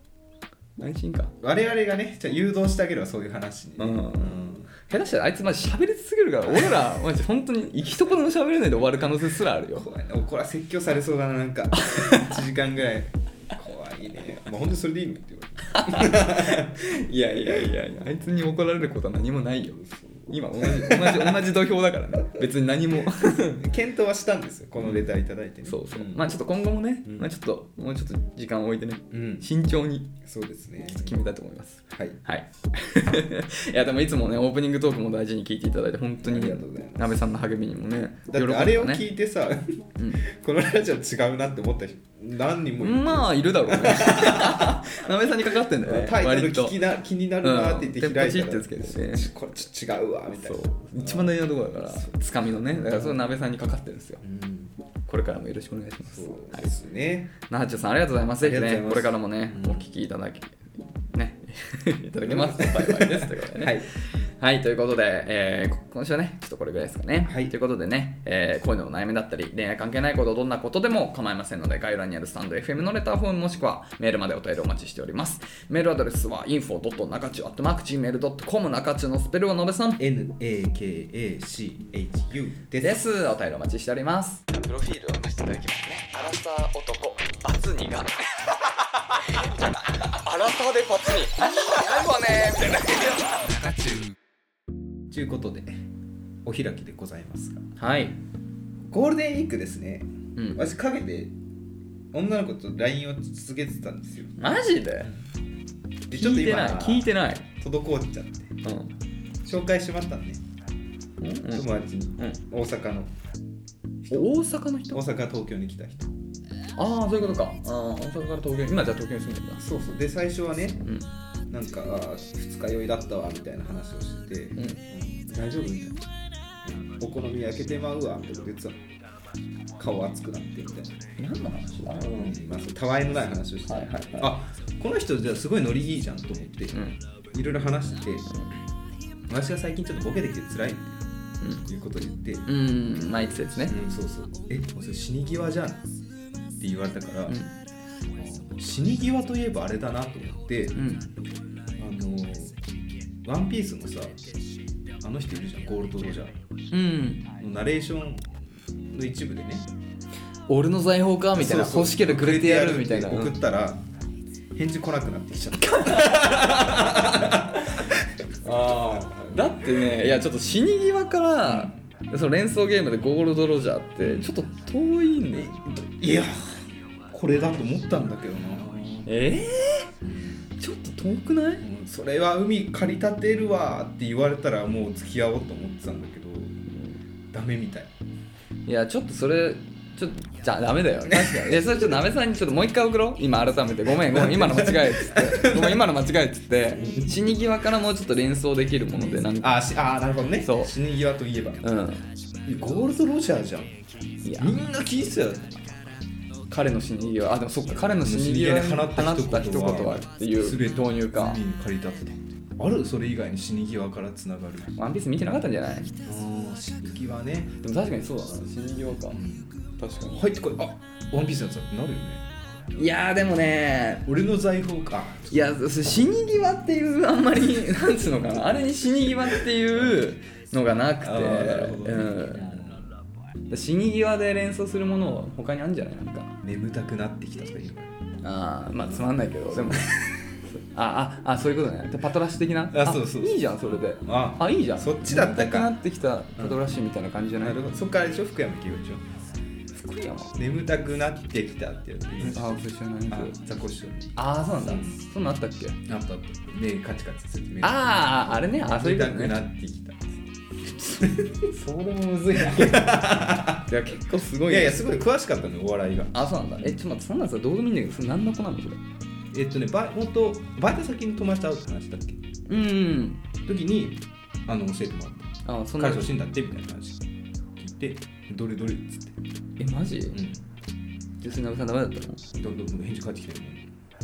安心か我々がねじゃあ誘導してあげればそういう話にね、うん下手したらあいつまじ喋り続けるから俺らマジ本当に一言も喋れないで終わる可能性すらあるよ怖いな怒ら説教されそうだななんか1時間ぐらい怖いねもう本当にそれでいいのって言われていやいやいやいやあいつに怒られることは何もないよ今同じ同じ同じ土俵だからね別に何 も検討はしたんですよこのレターいただいて、ね、そうそう、んまあちょっと今後もね、うんまあちょっともうちょっと時間を置いてねうん慎重にそうですね決めたいと思いますはいはい いやでもいつもねオープニングトークも大事に聞いていただいて本当にありがとうございますなべさんの励みにもねだってあれを喜んでね聞いてさ、んこのラジオ違うなって思った人何人もいる、まあいるだろう ねなべさんにかかってんだよねタイトル割と聞きな気になるなって言ってうん開いたら、でポチってつけてねちこれちょっと違うわみたいそなう一番大事なところだからつかみのねだからそれ鍋さんにかかってるんですようんこれからもよろしくお願いしますそうはいですね、なはちょさんありがとうございますぜひありがとねうこございますれからもねうんお聞きいただきね いただきますバイバイですということでねはい はい、ということで、えーこ今週はね、ちょっとこれぐらいですかね。はいということでね、えー、恋のお悩みだったり、恋愛関係ないこと、どんなことでも構いませんので、概要欄にあるスタンド FM のレターフォームもしくはメールまでお便りお待ちしております。メールアドレスは info.nakachu.gmail.com 中中のスペルを述べさん NAKACHU ですです。お便りお待ちしております。プロフィールを出していただきますね。アラサー男、バツニが。アラサーでバツニ。ないわねみたいな。ということでお開きでございますがはい。ゴールデンウィークですねうん。私陰で女の子と LINE を続けてたんですよマジででちょっと聞いてない。今聞いてない。滞っちゃってうん。紹介しましたね友達にうん、大阪の大阪の大人あ阪東京に来た人あーそういうことかあー大阪から東京今じゃあ東京に住んでるんだそうそうで最初はねうんなんかあ二日酔いだったわみたいな話をしてて、うん大丈夫みたいなお好み焼けてまうわみたいなこと言ってたの顔熱くなってみたいな何の話だうんまあ、そうたわいのない話をして、はいはいはいあこの人じゃあすごいノリいいじゃんと思って、うんいろいろ話してて私が最近ちょっとボケてきて辛いんでいうことを言って、うんうんまあ言ってたやつねそうそうえそれ死に際じゃんって言われたから、うん死に際といえばあれだなと思って、うんあのワンピースのさあの人いるじゃんゴールド・ロジャーうんのナレーションの一部でね俺の財宝かみたいなそうそう欲しければくれてやるみたいな送ったら返事来なくなってきちゃった ああだってねいやちょっと死に際から、その連想ゲームでゴールドロジャーってちょっと遠いねいやこれだと思ったんだけどな、ええちょっと遠くないうんそれは海駆り立てるわって言われたらもう付き合おうと思ってたんだけどダメみたいいやちょっとそれちょっとじゃあダメだよ確かにいやそれちょっとなべさんにちょっともう一回送ろう今改めてごめんごめん今の間違えっつってごめん今の間違えっつって死に際からもうちょっと連想できるものでなんかあしあーなるほどねそう死に際といえばうんゴールド・ロジャーじゃんいやみんな聞いてたよ彼の死に際あでもそっか彼の死に際に放った一言はっていう導入か海に駆り立てたあるそれ以外に死に際からつながるワンピース見てなかったんじゃないあー死に際ねでも確かにそうだな死に際か確か入ってこいあワンピースのやつだってなるよねにいやーでもね俺の財宝かいやそ死に際っていうあんまり なんつうのかなあれに死に際っていうのがなくてあーなるほどねうん、死に際で連想するものを他にあるんじゃないなんか眠たくなってきたとか言うのああまあつまんないけ どでもあああそういうことねでパトラッシュ的なあそうそういいじゃんそれでああいいじゃんそっちだったか眠くなってきたパトラッシュみたいな感じじゃない、なるほどそっからあれでしょ福山清でしょ福山眠たくなってきたってやつでいいでしょああ知らないあですザコシショウねああそうなんだそんなんあったっけあったあった目カチカチするあああれねあそうい眠うこたくとなねってきたそれもむずいないや結構すごいいねやいやすごい詳しかったのよお笑いがあそうなんだえちょっと待ってそんなんさどうでもいいんだけどそれ何の子なのそれえっとねバイ本当バイト先に友達と会うって話だっけうん時にあの教えてもらっあそたんな彼氏欲しいんだってみたいな話聞いてどれどれっつってえマジう純粋になべさんダメだったのんどんどんどん返事返ってきてる